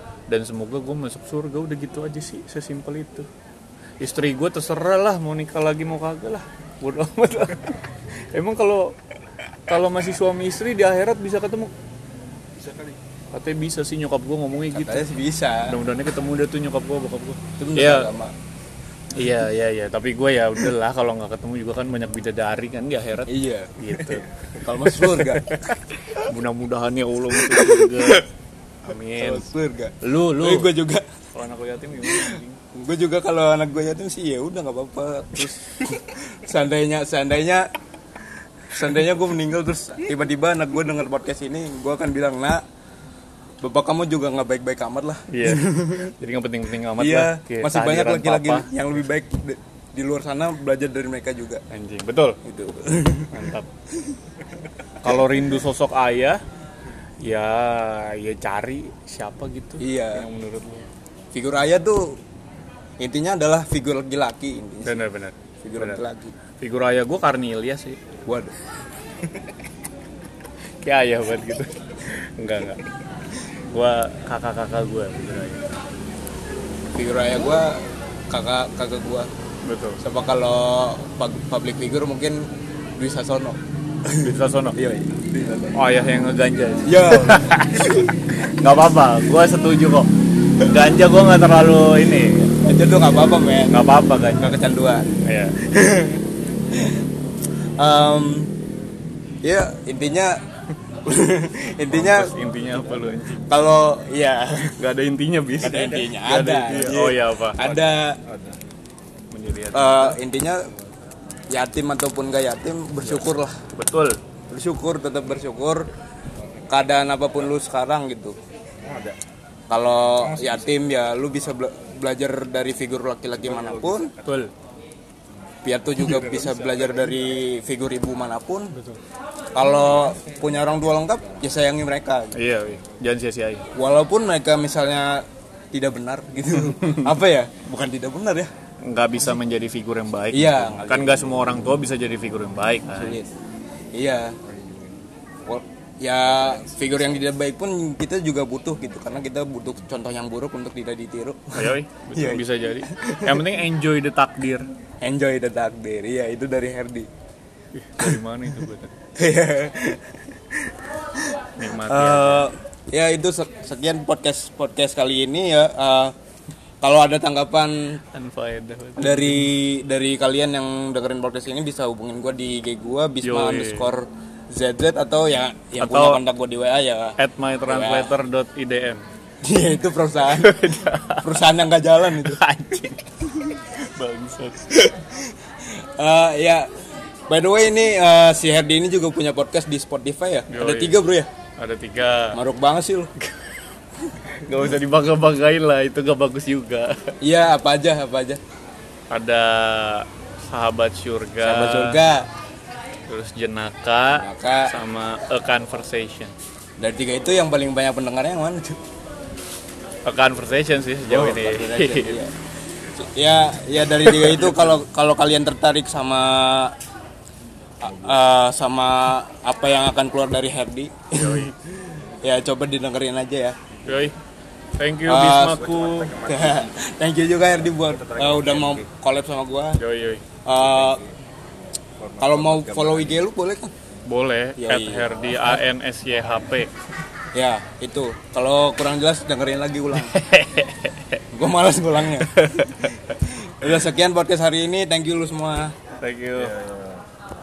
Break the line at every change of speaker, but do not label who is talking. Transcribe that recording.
Dan semoga gue masuk surga udah gitu aja sih Sesimpel itu Istri gue terserah lah mau nikah lagi mau kagak lah Bodo amat lah Emang kalau kalau masih suami istri di akhirat bisa ketemu?
Bisa kali.
Katanya bisa sih nyokap gue ngomongnya gitu.
katanya sih bisa
Mudah-mudahan ketemu dia tuh nyokap gue, bokap gue.
itu menurut
Iya,
agama
iya, iya, iya. Tapi gue ya udahlah kalau nggak ketemu juga kan banyak bidadari kan di akhirat.
iya
Gitu.
kalau masuk surga
Mudah-mudahan ya Allah masuk surga. Amin.
masuk surga
Lu, lu.
Tapi gue juga
Eh, Kalau anak gue yatim gimana? anjing?
gue juga kalau anak gue yatim sih ya udah nggak apa-apa terus seandainya seandainya seandainya gue meninggal terus tiba-tiba anak gue denger podcast ini gue akan bilang nak bapak kamu juga nggak baik-baik amat lah
Iya. Jadi nggak penting-penting amat lah.
iya
Kayak
masih banyak
kehadiran
laki-laki
papa.
yang lebih baik di, di luar sana belajar dari mereka juga
Anjing, betul.
gitu
Mantap. Kalau rindu sosok ayah, ya ya cari siapa gitu
Iya.
yang menurut lu.
figur ayah tuh intinya adalah figur laki-laki intinya
Benar-benar.
figur laki-laki
Figur ayah gue Karnelia sih.
waduh
Kayak ayah banget gitu. enggak enggak. Gue kakak-kakak gue figur ayah.
figur ayah gue kakak kakak gue
Betul.
Sama kalau pub- public figure mungkin Dwi Sasono.
Di Sasono.
Iya.
Oh ya yang ngeganja.
Iya.
Gak apa-apa, gue setuju kok. Ganja gue nggak terlalu ini,
Itu tuh nggak apa-apa men.
nggak apa-apa ganja.
Nggak kecanduan.
Iya.
Em, ya intinya intinya
Terus intinya apa lu anjing?
kalau ya
Gak ada intinya bis.
ada intinya
Nggak
ada.
intinya. Oh ya apa?
Ada
ada
Menjadi hati.
eh, intinya yatim ataupun gak yatim bersyukur lah
Betul.
bersyukur tetap bersyukur keadaan apapun lu sekarang gitu
Oh, ada
kalau yatim ya lu bisa bela- belajar dari figur laki-laki manapun
Betul.
piatu juga bisa belajar dari figur ibu manapun kalau punya orang tua lengkap ya sayangi mereka
Iya, iya. jangan sia-siain.
walaupun mereka misalnya tidak benar gitu apa ya bukan tidak benar ya
Nggak bisa menjadi figur yang baik.
Iya, nggak
Kan nggak semua orang tua bisa jadi figur yang baik. Kan?
Sulit. Iya. Wal- Ya figur yang tidak baik pun kita juga butuh gitu karena kita butuh contoh yang buruk untuk tidak ditiru.
Ayo, betul,
Iya.
bisa jadi. Yang penting enjoy the takdir.
Enjoy the takdir. Iya, itu dari Herdi.
Dari mana itu gue tadi?
Iya.
Nikmati.
Eh, ya itu sek- sekian podcast podcast kali ini ya. Eh, kalau ada tanggapan
Eh. Unfaedah.
dari dari kalian yang dengerin podcast ini bisa hubungin gua di IG gua bisma
Yoi.
underscore zz atau ya yang
Atau-
punya kontak gua di WA ya.
At mytranslator.idm
Iya itu perusahaan perusahaan yang gak jalan itu.
Anjing. Bangsat.
Eh, ya, by the way ini eh, si Herdi ini juga punya podcast di Spotify ya. Ada
Yoi.
tiga bro ya.
Ada tiga.
Maruk banget sih lu.
Gak usah dibangga-banggain lah, itu gak bagus juga.
Iya apa aja apa aja.
Ada sahabat surga,
Sahabat surga.
terus jenaka,
Jenaka.
sama a conversation.
Dari tiga itu yang paling banyak pendengarnya yang mana? cuy?
A conversation sih
Oh,
sejauh ini.
Conversation, iya. Ya ya dari tiga itu kalau kalau kalian tertarik sama eh, sama apa yang akan keluar dari Herdi. ya coba didengerin aja ya.
Yoi. Thank you
Ah,
Bismaku.
Thank you juga Herdi buat eh, udah mau collab sama gua.
Yoi yoi.
Eh, kalau mau follow IG lu boleh kan?
Boleh
Yoi.
at Herdi A N S Y H P.
Ya, itu. Kalau kurang jelas dengerin lagi ulang. Gue malas ngulangnya. Udah sekian podcast hari ini. Thank you lu semua.
Thank you.